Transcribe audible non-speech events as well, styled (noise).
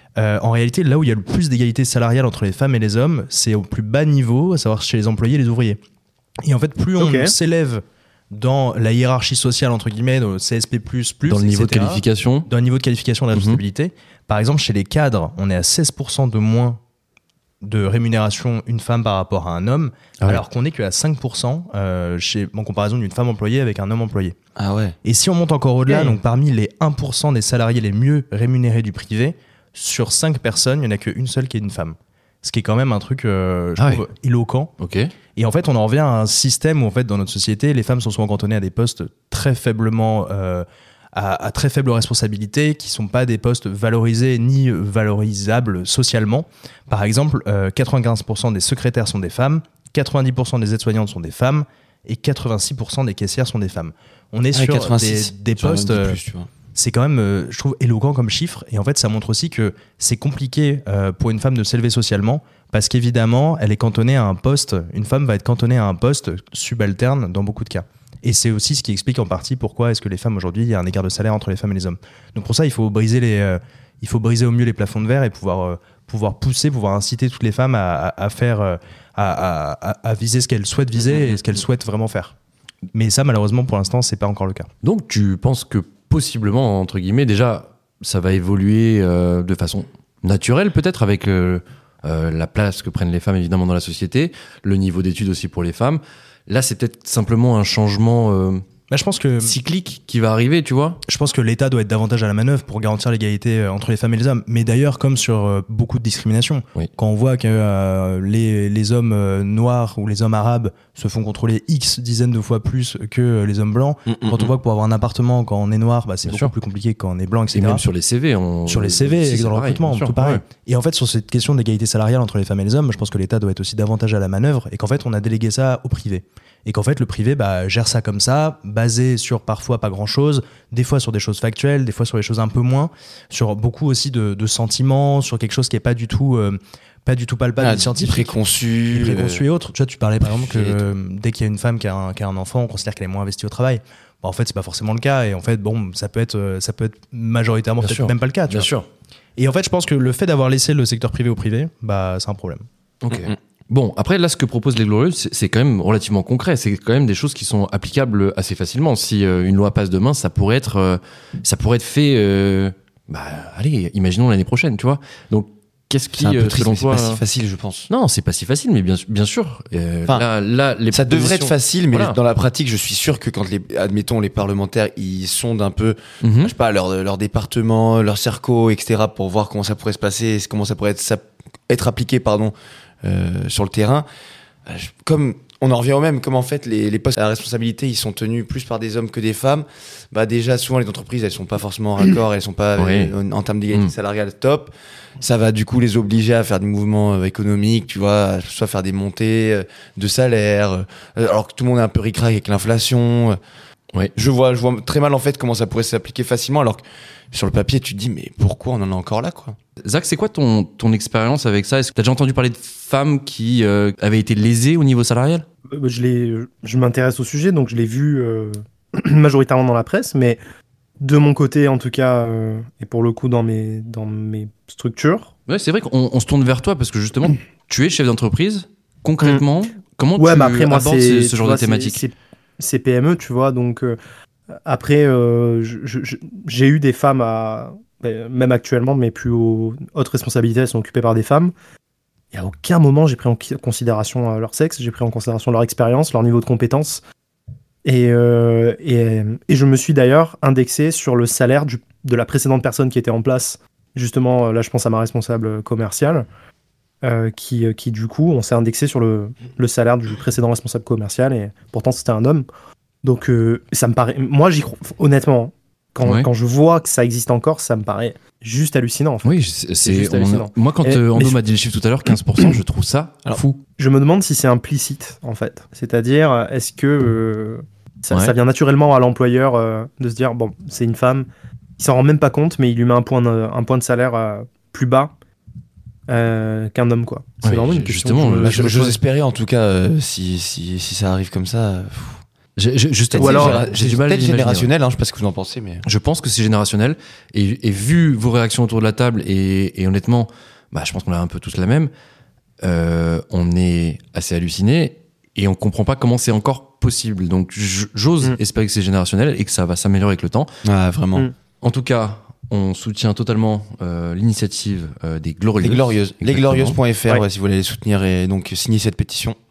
Euh, en réalité, là où il y a le plus d'égalité salariale entre les femmes et les hommes, c'est au plus bas niveau, à savoir chez les employés et les ouvriers. Et en fait, plus on s'élève dans la hiérarchie sociale, entre guillemets, dans le CSP, Dans le niveau de qualification. dans le niveau de qualification de Mhm. responsabilité. Par exemple, chez les cadres, on est à 16% de moins de rémunération une femme par rapport à un homme, Ah ouais. alors qu'on est qu'à 5% euh, chez, en comparaison d'une femme employée avec un homme employé. Ah ouais. Et si on monte encore au-delà, Ouais. donc parmi les 1% des salariés les mieux rémunérés du privé, sur 5 personnes, il n'y en a qu'une seule qui est une femme. Ce qui est quand même un truc, euh, je Ah trouve, éloquent. Ok. Et en fait, on en revient à un système où, en fait, dans notre société, les femmes sont souvent cantonnées à des postes très faiblement, euh, à, à très faible responsabilité, qui sont pas des postes valorisés ni valorisables socialement. Par exemple, euh, 95% des secrétaires sont des femmes, 90% des aides-soignantes sont des femmes, et 86% des caissières sont des femmes. On est Ah, sur 86. des, postes. euh, c'est quand même, euh, je trouve, éloquent comme chiffre. Et en fait, ça montre aussi que c'est compliqué euh, pour une femme de s'élever socialement, parce qu'évidemment, elle est cantonnée à un poste. Une femme va être cantonnée à un poste subalterne dans beaucoup de cas. Et c'est aussi ce qui explique en partie pourquoi est-ce que les femmes aujourd'hui, il y a un écart de salaire entre les femmes et les hommes. Donc pour ça, il faut briser les, euh, il faut briser au mieux les plafonds de verre et pouvoir, euh, pouvoir pousser, pouvoir inciter toutes les femmes à, faire, euh, à, viser ce qu'elles souhaitent viser et ce qu'elles souhaitent vraiment faire. Mais ça, malheureusement, pour l'instant, c'est pas encore le cas. Donc tu penses que possiblement, entre guillemets, déjà, ça va évoluer de façon naturelle peut-être avec la place que prennent les femmes évidemment dans la société, le niveau d'études aussi pour les femmes. Là, c'est peut-être simplement un changement euh, Bah, je pense que cyclique qui va arriver, tu vois Je pense que l'État doit être davantage à la manœuvre pour garantir l'égalité euh, entre les femmes et les hommes. Mais d'ailleurs, comme sur euh, beaucoup de discriminations, Oui. quand on voit que euh, les, les hommes noirs ou les hommes arabes se font contrôler X dizaines de fois plus que les hommes blancs, Mm, mm, quand on mm. voit que pour avoir un appartement, quand on est noir, bah, c'est Bien beaucoup sûr. plus compliqué quand on est blanc, etc. Et même sur les CV. On... Sur les CV, si, dans le recrutement, sûr, tout pareil. ouais. Et en fait, sur cette question d'égalité salariale entre les femmes et les hommes, je pense que l'État doit être aussi davantage à la manœuvre et qu'en fait, on a délégué ça au privé. Et qu'en fait, le privé bah, gère ça comme ça, basé sur parfois pas grand-chose, des fois sur des choses factuelles, des fois sur des choses un peu moins, sur beaucoup aussi de, de sentiments, sur quelque chose qui est pas du tout, euh, pas du tout palpable, Ah, scientifique préconçu. préconçu et autres. Tu vois, tu parlais par exemple que euh, dès qu'il y a une femme qui a, un, qui a un enfant, on considère qu'elle est moins investie au travail. Bon, en fait, c'est pas forcément le cas. Et en fait, bon, ça peut être, euh, ça peut être majoritairement peut-être même pas le cas. Tu Bien vois. sûr. Et en fait, je pense que le fait d'avoir laissé le secteur privé au privé, bah, c'est un problème. Ok. Mm, mm. Bon, après, là, ce que proposent les Glorieuses, c'est- quand même relativement concret. C'est quand même des choses qui sont applicables assez facilement. Si euh, une loi passe demain, ça pourrait être, euh, ça pourrait être fait, euh, bah, allez, imaginons l'année prochaine, tu vois. Donc, qu'est-ce qui, C'est un peu triste, selon c'est pas si facile, je pense. Non, c'est pas si facile, mais bien, bien sûr. Enfin, là, là, les Ça devrait être facile, mais Voilà. dans la pratique, je suis sûr que quand les, admettons, les parlementaires, ils sondent un peu, Mhm. je sais pas, leur, leur département, leur circo, etc., pour voir comment ça pourrait se passer, comment ça pourrait être, ça- être appliqué, pardon, sur le terrain. Euh, Comme on en revient au même, comme en fait les, les postes à responsabilité, ils sont tenus plus par des hommes que des femmes. Bah déjà, souvent les entreprises, elles sont pas forcément en (clears throat) raccord, elles sont pas Oui. euh, en, en termes d'égalité Mm. salariale top. Ça va du coup les obliger à faire des mouvements euh, économiques, tu vois, soit faire des montées euh, de salaire, euh, alors que tout le monde est un peu ric avec l'inflation. euh. Ouais. Je vois, je vois très mal en fait comment ça pourrait s'appliquer facilement, alors que sur le papier, tu te dis mais pourquoi on en est encore là quoi? Zach, c'est quoi ton, ton expérience avec ça? Est-ce que tu as déjà entendu parler de femmes qui euh, avaient été lésées au niveau salarial? Euh, Je, l'ai- je m'intéresse au sujet, donc je l'ai vu euh, (clears throat) majoritairement dans la presse, mais de mon côté, en tout cas, euh, et pour le coup, dans mes, dans mes structures. Ouais, c'est vrai qu'on on se tourne vers toi parce que justement, (clears throat) tu es chef d'entreprise. Concrètement, comment Ouais, tu mais après, moi, abordes ce, ce genre vois, de thématique? c'est- PME, tu vois, donc après, je- je- je- j'ai eu des femmes à. Même actuellement, mais plus hautes responsabilités, sont occupées par des femmes. Et à aucun moment, j'ai pris en considération euh, leur sexe, j'ai pris en considération leur expérience, leur niveau de compétence. Et, euh, je me suis d'ailleurs indexé sur le salaire de la précédente personne qui était en place. Justement, euh, là, je pense à ma responsable commerciale, qui, du coup, on s'est indexé sur le, salaire du précédent responsable commercial, et pourtant, c'était un homme. Donc, ça me paraît. Moi, j'y crois. Honnêtement, quand, Ouais. quand je vois que ça existe encore, ça me paraît juste hallucinant. En fait. Oui, c'est moi quand Et- euh, Ando m'a dit le chiffre tout à l'heure, 15%, je trouve ça Alors, fou. Je me demande si c'est implicite, en fait. C'est-à-dire, est-ce que euh, ça, Ouais. ça vient naturellement à l'employeur euh, de se dire, bon, c'est une femme, il s'en rend même pas compte, mais il lui met un point de, un point de salaire plus bas qu'un homme, quoi. C'est Oui, vraiment une question. justement, J'ose espérer en tout cas, si, si, si ça arrive comme ça. pff. Juste- Ou alors, j'ai- j'ai du mal à peut-être ouais. générationnel, hein, je sais pas ce que vous en pensez, mais. Je pense que c'est générationnel. Et, et vu vos réactions autour de la table, et, et honnêtement, bah, je pense qu'on a un peu tous la même, euh, on est assez halluciné et on comprend pas comment c'est encore possible. Donc j'ose Mm. espérer que c'est générationnel et que ça va s'améliorer avec le temps. Ah, vraiment. Mm. En tout cas, on soutient totalement euh, l'initiative euh, des Glorieuses. Les Glorieuses. Lesglorieuses.fr, Ouais. ouais, si vous voulez les soutenir et donc signer cette pétition.